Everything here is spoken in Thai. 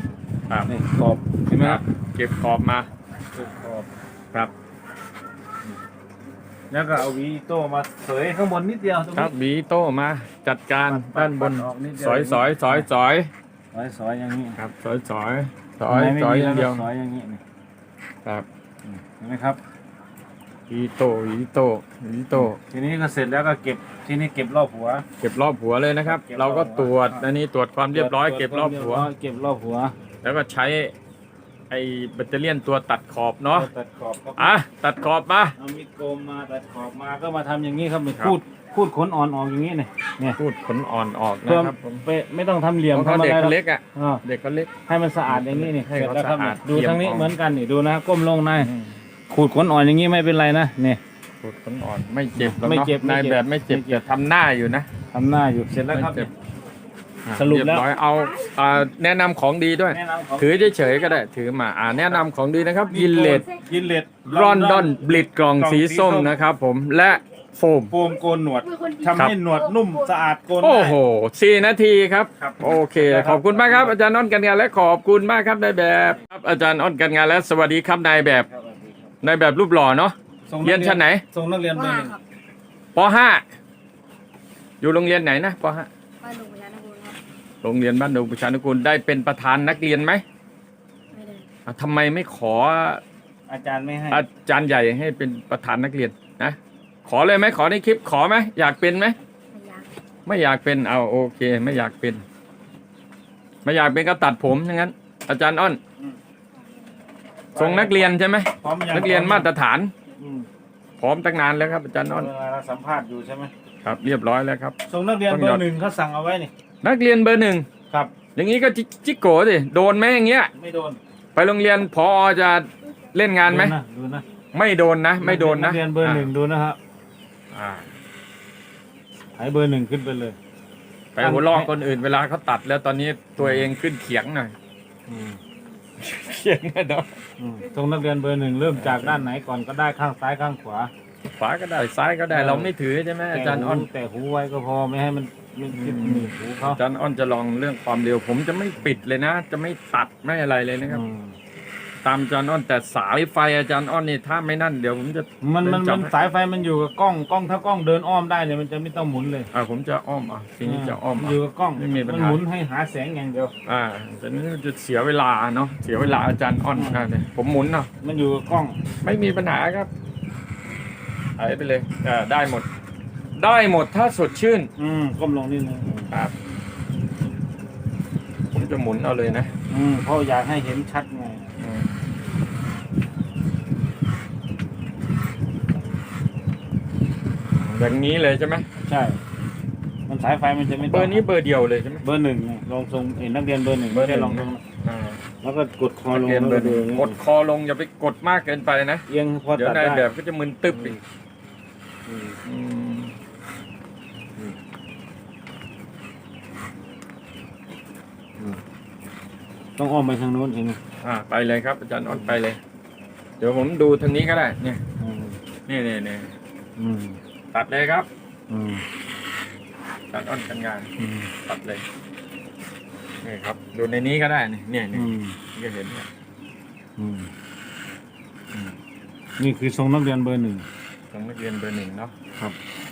ครับนี่ขอบเห็นไหมครับเก็บขอบมา เก็บขอบครับ แล้วก็เอาวีโต้มาเสยข้างบนนิดเดียวตรงครันี้บบีโต้มาจัดการปัดด้านบนปัดออกนิดเดียว สอยสอยสอยสอยซอยซอยอย่างนี้ครับสอยสอยสอยไหนไม่สอยดีอย่างเดียวแล้ก็ซอยอย่างนี้นี่ครับเห็นไหมครับบีโต้บีโต้บีโต้ทีนี้ก็เสร็จแล้วก็เก็บทีนี้เก็บรอบหัว เก็บรอบหัวเลยนะครับ เก็บรอบเราก็ตรวจหัวอันนี้ตรวจความเรียบร้อย เก็บรอบหัว เก็บรอบหัวแล้วก็ใช้ ไอ้แบตเตอรี่ยนตัวตัดขอบเนาะตัดขอบก็อะตัดขอบมาเอามีดโกมมาตัดขอบมาก็มาทำอย่างนี้ครับครับพูดพูดขนอ่อนออกอย่างนี้เนี่ยเนี่ยพูดขนอ่อนออกนะเพื่อครับผมไปไม่ต้องทำเหลี่ยมเพราะทำเขาอะไรเด็กหรเขาอกเล็กอะอ่าเด็กเขาเล็ก ให้มันสะอาดอย่างนี้นี่ให้เสร็จเขาแล้วครับสะอาดดูทางนี้เอี่ยมเหมือนกันนี่ดูนะก้มลงนายขูดขนอ่อนอย่างนี้ไม่เป็นไรนะเนี่ย พูดขนอ่อนไม่เจ็บหรอกไม่เนาะเจ็บไม่นายเจ็บ แบบไม่เจ็บไม่เจ็บแต่ทำหน้าอยู่นะ ทำหน้าอยู่เสร็จแล้วครับไม่เจ็บอะ สรุปแล้ว เยบร้อยเอาอ่าแนะนำของดีด้วย แนะนำของถือเฉยๆก็ได้ ถือมาอ่าแนะนำของดีนะครับยินเลดยินเลด รอนดอนบลิดกล่องสีส้มนะครับผมและโฟม โฟมโกนหนวดทำให้หนวดนุ่มสะอาดโกนโอ้ได้โหสี่นาทีครับ ครับโอเค ครับ ขอบคุณมากครับอาจารย์อ้อนกันงานและขอบคุณมากครับนายแบบครับอาจารย์อ้อนกันงานและสวัสดีครับนายแบบครับนายแบบรูปหล่อเนาะ ส่งเรียนชั้นไหน ส่งนักเรียนเบอร์หนึ่งปห้าอยู่โรงเรียนไหนนะปห้า โรงเรียนบ้านดงประชานุกูลได้เป็นประธานนักเรียนไหมไม่ได้อะทำไมไม่ขออาจารย์ไม่ให้อาจารย์ใหญ่ให้เป็นประธานนักเรียนนะ ขอเลยไหมขอในคลิปขอไหมอยากเป็นไหม ไม่อยากไม่อยากเป็นเอาโอเค ไม่อยากเป็น ไม่อยากเป็นก็ตัดผมอย่างนั้น อาจารย์อ้อนส่งนักเรียนใช่ไหมพร้อมยังนักเรียนมาตรฐานอืมพร้อมตั้งนานแล้วครับอาจารย์อ้อนเวลาเราสัมภาษณ์อยู่ใช่ไหมครับ เรียบร้อยแล้วครับ ส่งนักเรียนต้องเบยออดร์หนึ่งเขาสั่งเอาไว้นี่ นักเรียนเบอร์หนึ่งครับ อย่างนี้ก็จิจิโก้สิโดนไหมอย่างเงี้ย ไม่โดนไปโรงเรียนพอจะเล่นงานไหมดูะดูนะไม่โดนนะ ไม่โดนนะนักเรียนเบอร์หนึ่งดูนะครับอ่าหายเบอร์หนึ่งขึ้นไปเลย ไปหัวลอกคนอื่นเวลาเขาตัดแล้วตอนนี้ตัวเองขึ้นเขียงหน่อยอืมเขียงนะเนาะอืมส่งนักเรียนเบอร์หนึ่งเริ่มจากด้านไหนก่อนก็ได้ข้างซ้ายข้างขวาขวาก็ได้ซ้ายก็ได้เราไม่ถือใช่ไหมอาจารย์อ้อนแต่หูไว้ก็พอไม่ให้มัน มันคิดอืมหนีบหูเขาอาจารย์อ้อนจะลองเรื่องความเร็ว ผมจะไม่ปิดเลยนะ จะไม่ตัดไม่อะไรเลยนะครับ อืมตามอาจารย์อ้อนแต่สายไฟอาจารย์อ้อนนี่ถ้าไม่นั่นเดี๋ยวผมจะ มันมันเดิมันจับสายไฟมันอยู่กับกล้องกล้องถ้ากล้องเดินอ้อมได้เนี่ยมันจะไม่ต้องหมุนเลยอ่าผมจะอ้อมอะทีนี้จะอ้อมมันอะอยู่กับกล้องไม่มีปัญหานหมุนให้หาแสงอย่างเดียว อ่าแต่นี้จะเสียเวลาเนาะเสียเวลาอาจารย์อ้อนอ่าเนี่ยผมหมุนเนาะมันอยู่กับกล้องไม่มีปัญหาครับหายไปเลยอ่าได้หมด ได้หมดถ้าสดชื่นอืมก้มลงนิดนึงครับ ผมจะหมุนเอาเลยนะอืมเพราะอยากให้เห็นชัดไงอืมอย่างนี้เลยใช่ไหมใช่ มันสายไฟมันจะไม่เบอร์นี้เบอร์เดียวเลยใช่ไหม เบอร์หนึ่งไงลองทรงเห็นนักเรียนเบอร์หนึ่งเบอร์หนึ่ไม่งได้ลองทรงอ่าแล้วก็กดคอลงเรียนเบอร์หนึ่งแล้วกดคอลงอย่าไปกดมากเกินไปนะ เอียงพอเดี๋ยวตัดนายได้แบบก็จะมึนตึ๊บอีกอืมอืม ต้องอ้อมไปทางโน้นเห็นไหมอ่า ไปเลยครับอาจารย์อ้อนไปเลย เดี๋ยวผมดูทางนี้ก็ได้เนี่ยอืมนี่นี่นี่อืมตัดเลยครับอืมอาจารย์อ้อนกันงานอืมตัดเลยนี่ครับ ดูในนี้ก็ได้นี่เนี่ยนี่อืมก็เห็นเนี่ยอืมอืมนี่คือทรงนักเรียนเบอร์หนึ่ง ของนักเรียนเบอร์หนึ่งเนาะครับ